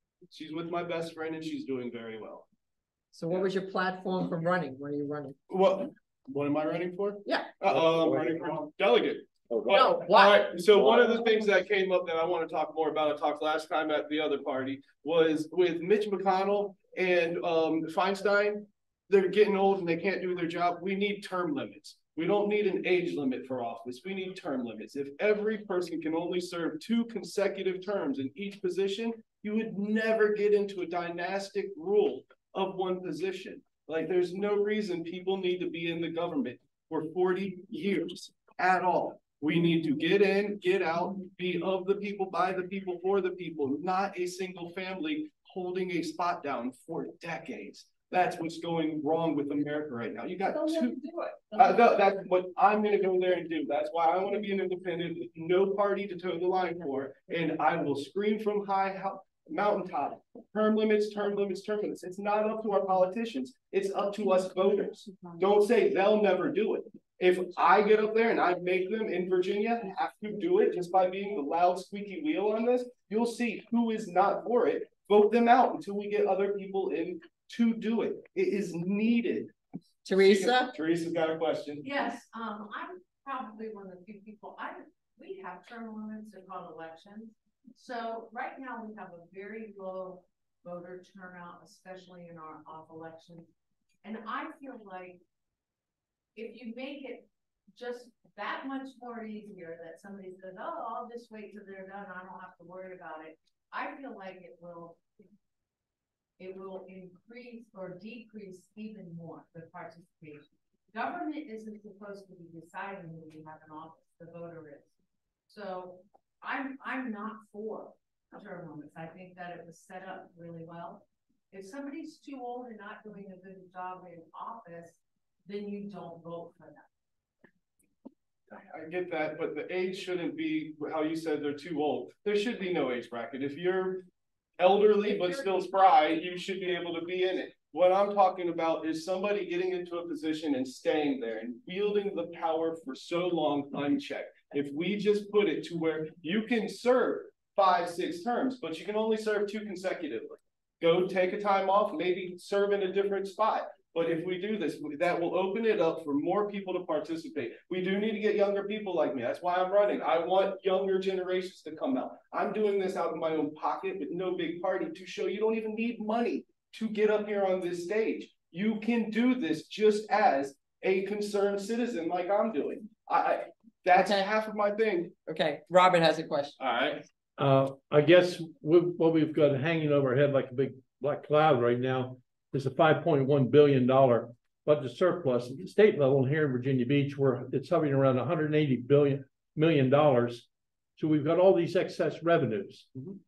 She's with my best friend and she's doing very well. So what was your platform for running? What are you running? What, what am I running for? Yeah. Uh, I'm running for delegate. Oh, No, why? All right, so one of the things that came up that I want to talk more about, I talked last time at the other party, was with Mitch McConnell and um Feinstein. They're getting old and they can't do their job. We need term limits. We don't need an age limit for office. We need term limits. If every person can only serve two consecutive terms in each position, you would never get into a dynastic rule of one position. Like, there's no reason people need to be in the government for forty years at all. We need to get in, get out, be of the people, by the people, for the people, not a single family holding a spot down for decades. That's what's going wrong with America right now. You got Don't two, do it. uh, that, that's what I'm gonna go there and do. That's why I wanna be an independent, no party to toe the line for. And I will scream from high hou- mountaintop, term limits, term limits, term limits. It's not up to our politicians. It's up to us voters. Don't say they'll never do it. If I get up there and I make them in Virginia have to do it just by being the loud squeaky wheel on this, you'll see who is not for it. Vote them out until we get other people in to do it. It is needed. Teresa? Teresa's got a question. Yes, um, I'm probably one of the few people, I, we have term limits, they're called elections. So right now, we have a very low voter turnout, especially in our off elections. And I feel like if you make it just that much more easier that somebody says, oh, I'll just wait till they're done, I don't have to worry about it. I feel like it will it will increase or decrease even more the participation. Government isn't supposed to be deciding who you have in office, the voter is. So I'm, I'm not for term limits. I think that it was set up really well. If somebody's too old and not doing a good job in office, then you don't vote for them. I get that, but the age shouldn't be how you said they're too old. There should be no age bracket. If you're elderly but still spry, you should be able to be in it. What I'm talking about is somebody getting into a position and staying there and wielding the power for so long unchecked. If we just put it to where you can serve five, six terms, but you can only serve two consecutively. Go take a time off, maybe serve in a different spot. But if we do this, that will open it up for more people to participate. We do need to get younger people like me. That's why I'm running. I want younger generations to come out. I'm doing this out of my own pocket with no big party to show you don't even need money to get up here on this stage. You can do this just as a concerned citizen like I'm doing. I, I that's Okay. half of my thing. Okay, Robert has a question. All right. Uh, I guess with what we've got hanging over our head like a big black cloud right now is a five point one billion dollar budget surplus at the state level here in Virginia Beach, where it's hovering around hundred and eighty billion million dollars. So we've got all these excess revenues. Mm-hmm.